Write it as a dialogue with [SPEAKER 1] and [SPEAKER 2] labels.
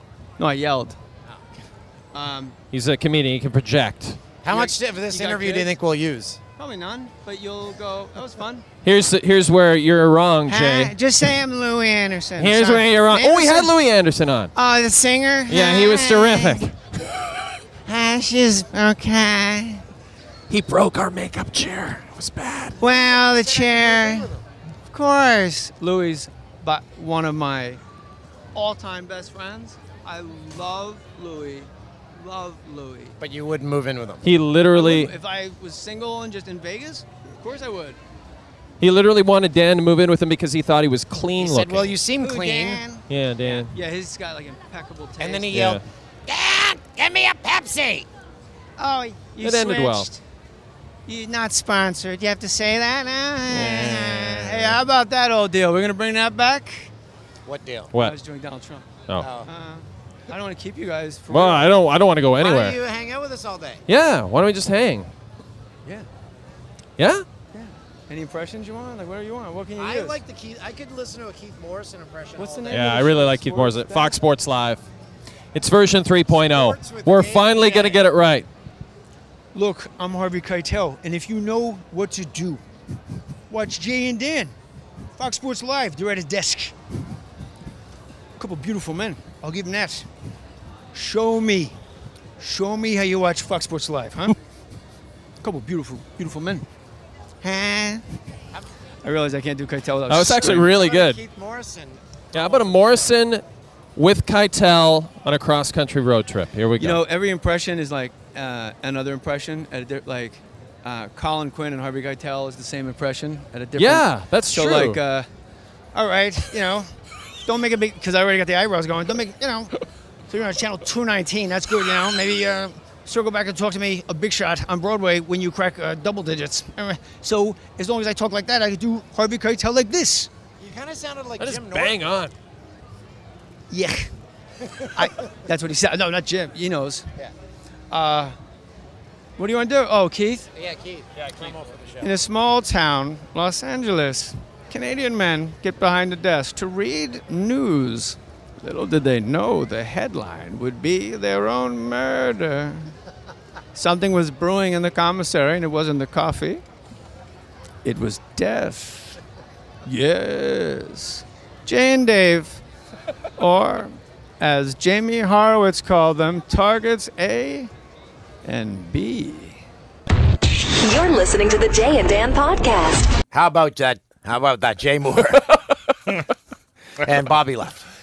[SPEAKER 1] No, I yelled. Um,
[SPEAKER 2] He's a comedian. He can project.
[SPEAKER 3] How
[SPEAKER 1] You
[SPEAKER 3] much
[SPEAKER 1] got-
[SPEAKER 3] of this
[SPEAKER 1] you got
[SPEAKER 3] interview do you
[SPEAKER 1] kids?
[SPEAKER 3] think we'll use?
[SPEAKER 1] Probably none, but you'll go. That was fun.
[SPEAKER 2] Here's the, here's where you're wrong, Jay.
[SPEAKER 1] just say I'm Louis Anderson.
[SPEAKER 2] Here's where you're wrong. Oh, we had Louis Anderson on.
[SPEAKER 1] Oh, the singer.
[SPEAKER 2] Yeah, he was terrific.
[SPEAKER 1] Hi, she's okay.
[SPEAKER 2] He broke our makeup chair. It was bad.
[SPEAKER 1] Well, the chair. Of course. Louis, but one of my all-time best friends. I love Louis. Love Louis.
[SPEAKER 3] But you wouldn't move in with him.
[SPEAKER 2] He literally
[SPEAKER 1] If I was single and just in Vegas, of course I would.
[SPEAKER 2] he literally wanted Dan to move in with him because he thought he was clean
[SPEAKER 3] He
[SPEAKER 2] looking.
[SPEAKER 3] said, "Well, you seem
[SPEAKER 1] Louis
[SPEAKER 3] clean."
[SPEAKER 1] Dan.
[SPEAKER 2] yeah, Dan.
[SPEAKER 1] Yeah, he's got like impeccable taste.
[SPEAKER 3] And then he
[SPEAKER 2] Yeah.
[SPEAKER 3] yelled, "Give me a Pepsi."
[SPEAKER 1] "Oh, you
[SPEAKER 2] it ended well.
[SPEAKER 1] You're not sponsored. You have to say that. Hey, how about that old deal? We're gonna bring that back.
[SPEAKER 3] What deal?
[SPEAKER 2] What?
[SPEAKER 1] I was doing Donald Trump.
[SPEAKER 2] Oh. Oh.
[SPEAKER 1] Uh, I don't want to keep you guys. For
[SPEAKER 2] Well,
[SPEAKER 1] real.
[SPEAKER 2] I don't I don't want to go anywhere.
[SPEAKER 3] Why do you hang out with us all day?
[SPEAKER 2] yeah, why don't we just hang?
[SPEAKER 1] Yeah.
[SPEAKER 2] Yeah?
[SPEAKER 1] Any impressions you want? Like, what do you want? What can you
[SPEAKER 3] I
[SPEAKER 1] use?
[SPEAKER 3] like the Keith. I could listen to a Keith Morrison impression.
[SPEAKER 1] What's the name?
[SPEAKER 2] Yeah, I really like Keith Morrison. Fox Sports Live. It's version 3.0.
[SPEAKER 1] with
[SPEAKER 2] We're
[SPEAKER 1] Dan
[SPEAKER 2] finally going to get it right.
[SPEAKER 1] Look, I'm Harvey Keitel, and if you know what to do, watch Jay and Dan, Fox Sports Live. They're at a desk. A couple beautiful men. I'll give them that. Show me, show me how you watch Fox Sports Live, huh? A couple beautiful, beautiful men. Huh? I realize I can't do Keitel without.
[SPEAKER 2] That was actually
[SPEAKER 1] screaming.
[SPEAKER 2] really good.
[SPEAKER 3] Keith Morrison.
[SPEAKER 2] Yeah, how about a Morrison with Keitel on a cross country road trip? Here we go.
[SPEAKER 1] You know, every impression is like uh, another impression. At a di- like uh, Colin Quinn and Harvey Keitel is the same impression at a different.
[SPEAKER 2] Yeah, that's
[SPEAKER 1] so
[SPEAKER 2] true.
[SPEAKER 1] Like, uh, all right, you know, don't make a big because I already got the eyebrows going. Don't make you know. So you're on channel 219. That's good, you know. Maybe uh, circle back and talk to me a big shot on Broadway when you crack uh, double digits. Uh, So as long as I talk like that, I can do Harvey Keitel like this.
[SPEAKER 3] You kind of sounded like
[SPEAKER 2] That is
[SPEAKER 3] Jim
[SPEAKER 2] bang on.
[SPEAKER 1] Yeah. I, that's what he said. No, not Jim. He knows.
[SPEAKER 3] Yeah.
[SPEAKER 1] Uh, what do you want to do? Oh, Keith.
[SPEAKER 3] Norton. Yeah, Keith. Yeah, Keith. Come over the show.
[SPEAKER 1] In a small town, Los Angeles, Canadian men get behind a desk to read news. Little did they know the headline would be their own murder. Something was brewing in the commissary, and it wasn't the coffee. It was death. Yes. Jay and Dave, or as Jamie Horowitz called them, targets A and B.
[SPEAKER 4] You're listening to the Jay and Dan podcast.
[SPEAKER 3] How about that? How about that, Jay Moore? and Bobby left.